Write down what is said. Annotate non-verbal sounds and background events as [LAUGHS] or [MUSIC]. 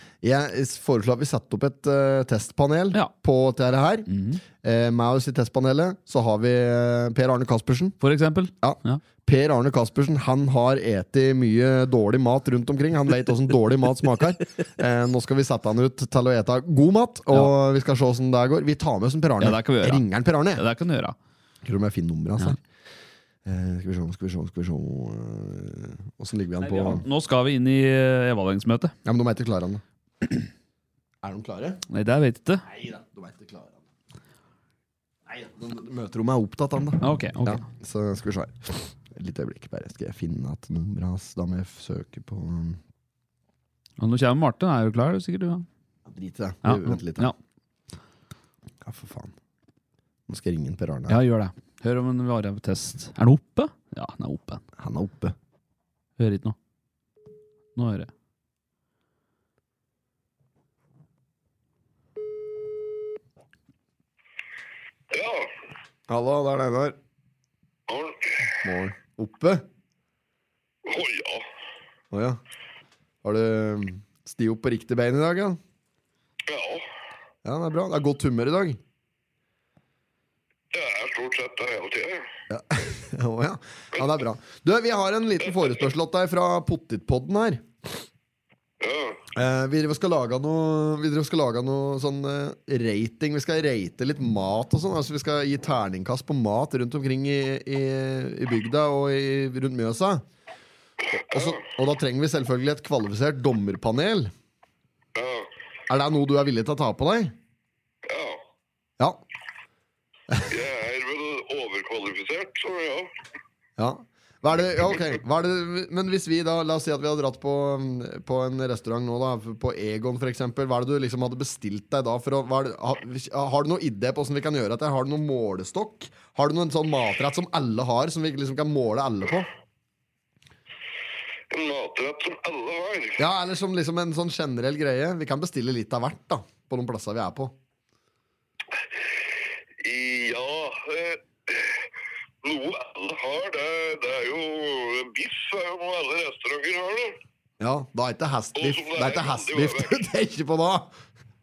Jeg s- foreslår at vi setter opp et eh, testpanel Ja. på dette her. Eh, med oss i testpanelet så har vi eh, Per Arne Caspersen. For eksempel. Ja. Ja. Per Arne Caspersen han har eti mye dårlig mat rundt omkring. Han vet åssen dårlig mat [LAUGHS] smaker. Eh, nå skal vi sette han ut til å ete god mat, og vi skal se åssen det går. Vi tar med oss en Per Arne. Ja, det kan vi gjøre. Jeg ringer han Per Arne. Ja, det kan du gjøre. Jeg tror om jeg finner nummeret hans her. Eh, skal vi se, skal vi se, skal vi se Åssen ligger vi an på Nå skal vi inn i eh, evalueringsmøtet. Ja, men de er ikke klare ennå. Er de klare? Nei, det vet jeg ikke. Nei da, de er ikke klare ennå. Nei da, de- de- møterommet er opptatt ennå. Ah, Ok, ok. Ja, så skal vi se her. Et lite øyeblikk, bare. Skal jeg finne at nummeret hans Da må jeg søke på Og nå kommer Martin. Er du klar? Er du sikkert du? Ja. ja, Drit i det. Ja. Vi Vent litt. Ja. Ja. for faen. Nå skal jeg ringe en Per Arne. ja, gjør det. Hør om en varetest. Er den oppe? Ja, den er oppe. Han er oppe. Hører ikke noe. Nå hører jeg. Ja, Hallo, det er Einar. har Morgen. Oppe? Å ja. Å ja. Har du um, sti opp på riktig bein i dag, ja? Ja, Ja, det er bra. Det er godt humør i dag. [LAUGHS] det er stort sett det hele tida. Ja. Å ja. ja, det er bra. Du, vi har en liten forespørsel til deg fra Pottitpodden her. Ja. Eh, vi driver og skal lage noe, vi driver og skal lage noe sånn eh, rating. Vi skal rate litt mat og sånn. Altså, vi skal gi terningkast på mat rundt omkring i, i, i bygda og i, rundt Mjøsa. Og, så, og da trenger vi selvfølgelig et kvalifisert dommerpanel. Ja. Er det noe du er villig til å ta på deg? ja. Ja. Jeg er vel overkvalifisert, så ja. ja. Hva er det, ja, ok. Hva er det, men hvis vi da, la oss si at vi hadde dratt på, mm, på en restaurant nå, da, på Egon f.eks. Hva er det du liksom hadde bestilt deg da? For å, hva er det, har, har du noen idé på hvordan vi kan gjøre dette? Har du noen målestokk? Har du noen sånn matrett som alle har, som vi liksom kan måle alle på? En matrett som alle har. Ja, eller som liksom en sånn generell greie. Vi kan bestille litt av hvert, da. På noen plasser vi er på. Ja eh, Noe alle har, det, det er jo Biff er jo noe alle restauranter har, det. Ja, Da er ikke hestbiff Det er ikke hestbiff du [LAUGHS] tenker på da!